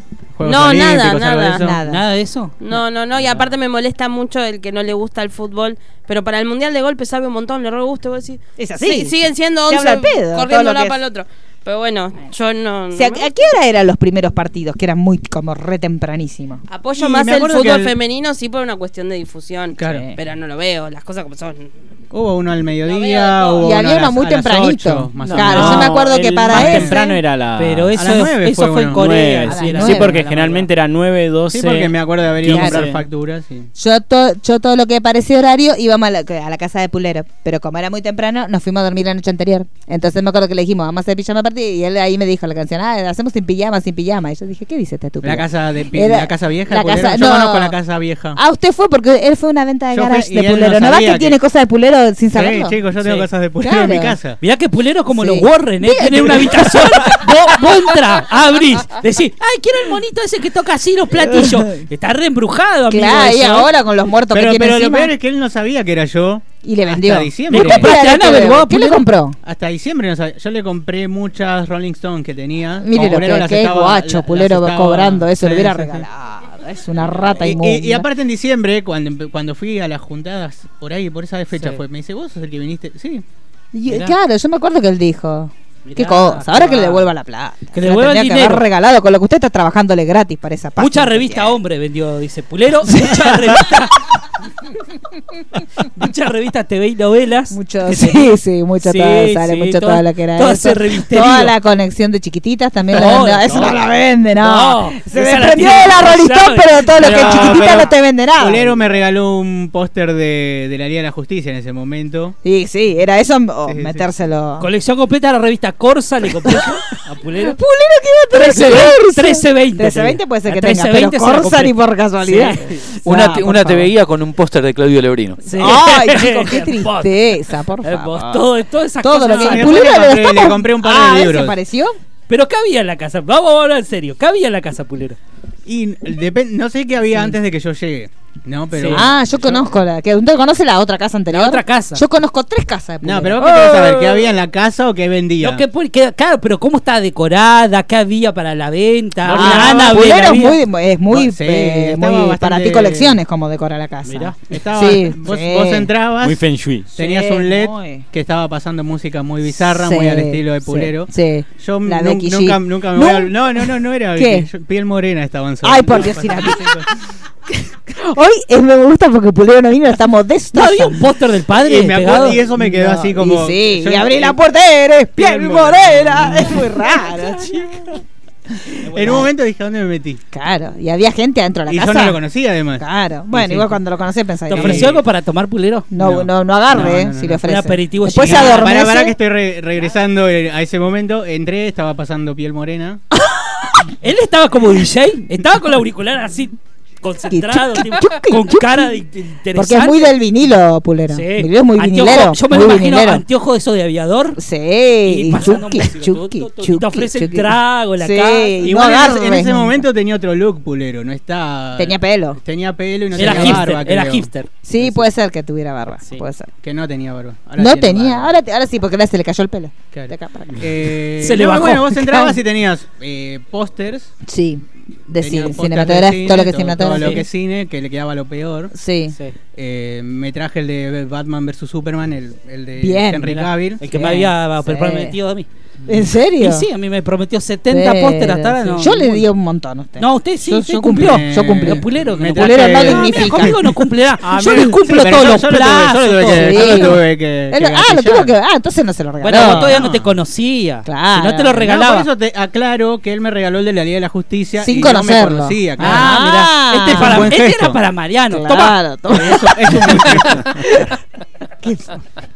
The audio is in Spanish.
Juegos No, nada, Olímpicos, algo de nada. eso. Nada. ¿Nada de eso? No, no, no. Y aparte me molesta mucho el que no le gusta el fútbol. Pero para el mundial de golpe sabe un montón, le re gusta. y vos decís, Es así. sí, siguen siendo Se 11 habla al pedo, todo corriendo lo de que una es. para el otro. Pero bueno, yo no. O sea, ¿A qué hora eran los primeros partidos? Que eran muy como re tempranísimo. Apoyo Y más me el acuerdo fútbol que el- femenino, sí, por una cuestión de difusión. Claro. Sí. Pero no lo veo, las cosas como son. Hubo uno al No mediodía, veo todo. hubo y uno Oh, a había uno las- muy a las tempranito. ocho, más o claro, menos. yo me No, acuerdo que el para más ese- temprano era la. Pero eso, las es- nueve eso fue fue en uno. Corea. nueve, a sí, las era- nueve. Sí, porque generalmente era 9, 12. Sí, porque me acuerdo de haber ido a Claro. comprar facturas y... Yo, to- yo todo lo que parecía horario íbamos a la, a la casa de Pulero. Pero como era muy temprano, nos fuimos a dormir la noche anterior. Entonces me acuerdo que le dijimos, vamos a hacer pijama party. Y él ahí me dijo la canción, ah, hacemos sin pijama, sin pijama. Y yo dije, ¿qué dice esta estúpida? La casa de pi- Era- la casa vieja, la el pulero. casa- yo no. conozco la casa vieja. Ah, usted fue porque él fue a una venta de Yo garage fui y de él no Pulero. ¿No va que, sabía que- tiene cosas de Pulero sin Sí, saberlo? chicos, yo tengo Sí. casas de pulero en Claro. mi casa. Mirá que pulero como Sí. los Warren, ¿eh? Tienen una habitación. vos, vos entrás, abrís, decís, ay, quiero el monito ese que toca así los platillos. Está re embrujado, amigo. Claro, y eso. ahora con los muertos Pero, que tiene pero lo encima. peor es que él no sabía que era yo. Y le Hasta vendió. diciembre. ¿Vos ¿Vos compraste compraste Ana Ana Belboa, Balboa, ¿Qué le Pulero? compró? Hasta diciembre no sabía. Yo le compré muchas Rolling Stone que tenía. Mire Como lo Pulero que, las que estaba- guacho las Pulero va estaba- cobrando eso, Sí, le hubiera sí, sí. regalado. Es una rata Y, inmunda. y- y aparte en diciembre, cuando, empe- cuando fui a las juntadas por ahí, por esa fecha Sí. fue, me dice, vos sos el que viniste. Sí, Y- Mirá. claro, yo me acuerdo que él dijo. Mirá, Qué cosa, ahora que le claro. devuelva la plata. Que le Se la devuelva el tendría que haber dinero. regalado con lo que usted está trabajándole gratis para esa página. Mucha revista hombre vendió, dice Pulero. Mucha revista. Mucha revista TV y novelas. Mucho, que sí, tenía. sí, mucho Sí, todo, sale sí, mucho todo- todo lo que era todo eso. ese revisterío. Toda la conexión de chiquititas también la Todo, vende. Eso no todo. la vende, no. No, Se esa la desprendió tiene de la que rolistón, usar. pero de todo lo que es No, chiquitita pero no te vende nada. Pulero me regaló un póster de, de la Liga de la Justicia en ese momento. Sí, sí, era eso o Sí, sí. metérselo. Ah. Colección completa de la revista Corsa le compré yo a Pulero. Pulero que iba a tener 1320. 1320 puede ser que La tenga, 1320 pero se la Corsa compré. ni por casualidad. Sí. O sea, Una, te, por una te favor. veía con un póster de Claudio Lebrino. Sí. Ay, chicos, qué Hermoso. tristeza, por Hermoso. favor. Todo, todas esas Todo lo cosas. que. Ah, el después Pulero le lo compré- estamos- le compré un par de Ah, ¿ese libros. apareció? Pero ¿qué había en la casa? Vamos a hablar en serio. ¿Qué había en la casa, Pulero? Y depen- no sé qué había antes de que yo llegue. No, pero. Sí. Ah, yo conozco la. que ¿Usted conoce la otra casa anterior? La otra casa. Ah, Yo conozco tres casas. de No, Pulero. pero vos qué querés saber, ¿qué había en la casa o qué vendía? Lo que, pu- que- claro, pero ¿cómo está decorada? ¿Qué había para la venta? Bueno, Una Ah, Ana Anabel Pulero es había. muy, es muy, Bueno, sí, eh, estaba muy bastante- para ti colecciones como decora la casa. Mirá, estaba, Sí, vos, sí. vos entrabas, Muy feng shui. tenías Sí, un LED muy. que estaba pasando música muy bizarra, Sí, muy al estilo de sí, Pulero. Sí. Yo La nun- Becky G. nunca, nunca me ¿No? voy a... No, no, no, no era ¿Qué? yo- piel morena estaban Ay, por Dios, sí la vi. Hoy eh, me gusta porque Pulero no vino, estamos ¿No había destrozando. un póster del padre? Y, me pegado? acuerdo, y eso me quedó No, así como... Y sí, yo- y abrí la puerta, eres piel Piel morena. Es muy raro, chico. En un momento dije, ¿dónde me metí? Claro, y había gente adentro de la Y casa. yo no lo conocía además. Claro, Sí, bueno, sí. igual cuando lo conocí pensaba ¿Te que ofreció algo para tomar, Pulero? no, no, No. no, agarre No, no, eh, no, si le no. Un ofrece. aperitivo Después Pues se gigante. adormece. Para, que estoy re- regresando eh, a ese momento. Entré, estaba pasando piel morena. Él estaba como DJ, estaba con el auricular así, concentrado, Chuqui, tipo, chuqui, con chuqui. cara de inte- interesante. Porque es muy del vinilo, Pulero. Sí. El video es muy Anteojo- vinilero. Yo me muy lo imagino vinilero. anteojo de eso de aviador. Sí, y pasando chuqui, música, chuqui, tu, tu, tu, chuqui. Te ofrece el chuqui. trago, la Sí, cara. y no Igual en agarre. ese- en ese momento tenía otro look pulero, no está. Tenía pelo. Tenía pelo y no Era tenía hipster, barba. era creo. hipster. Sí, puede ser que tuviera barba. Sí. Puede ser. Que no tenía barba. Ahora No tiene tenía, barba. ahora, te- ahora sí, porque ahora se le cayó el pelo. Claro. De acá para acá. Eh, Se le no, bajó. Bueno, vos entrabas Claro. y tenías eh, pósters. Sí, de tenías cine, pósters de cinematografía, todo lo que es cine, Todo lo que cinematografía. es cine, que le quedaba lo peor. Sí. Eh, me traje el de Batman vs Superman, el, el de Bien. Henry Cavill. El que me Sí, había sí. prometido a mí. ¿En serio? Y sí, a mí me prometió 70 Pero, póster hasta ahora. sí. No, Yo le di un montón a usted. No, usted sí, Yo- usted yo cumplió. cumplí, yo cumplí. Los puleros que Me no traje- Pulero no Ah, dignifica. Conmigo no cumplirá. A yo mí- le cumplo sí, pero todos yo- los yo lo tuve- plazos. yo lo tuve todo. que- yo lo Sí. tuve que- Él- que ah, lo tuvo gatillar. que. Ah, entonces no se lo regaló. Bueno, vos todavía no te No. conocía. Claro. Si no te lo No, regalaba. No, por eso te aclaro que él me regaló el de la Liga de la Justicia. Sin y No conocerlo. me conocía, claro. Ah, Ah, mirá. Este, es es un para, buen este gesto. era para Mariano. Toma. Claro, toma. Eso, eso es muy triste.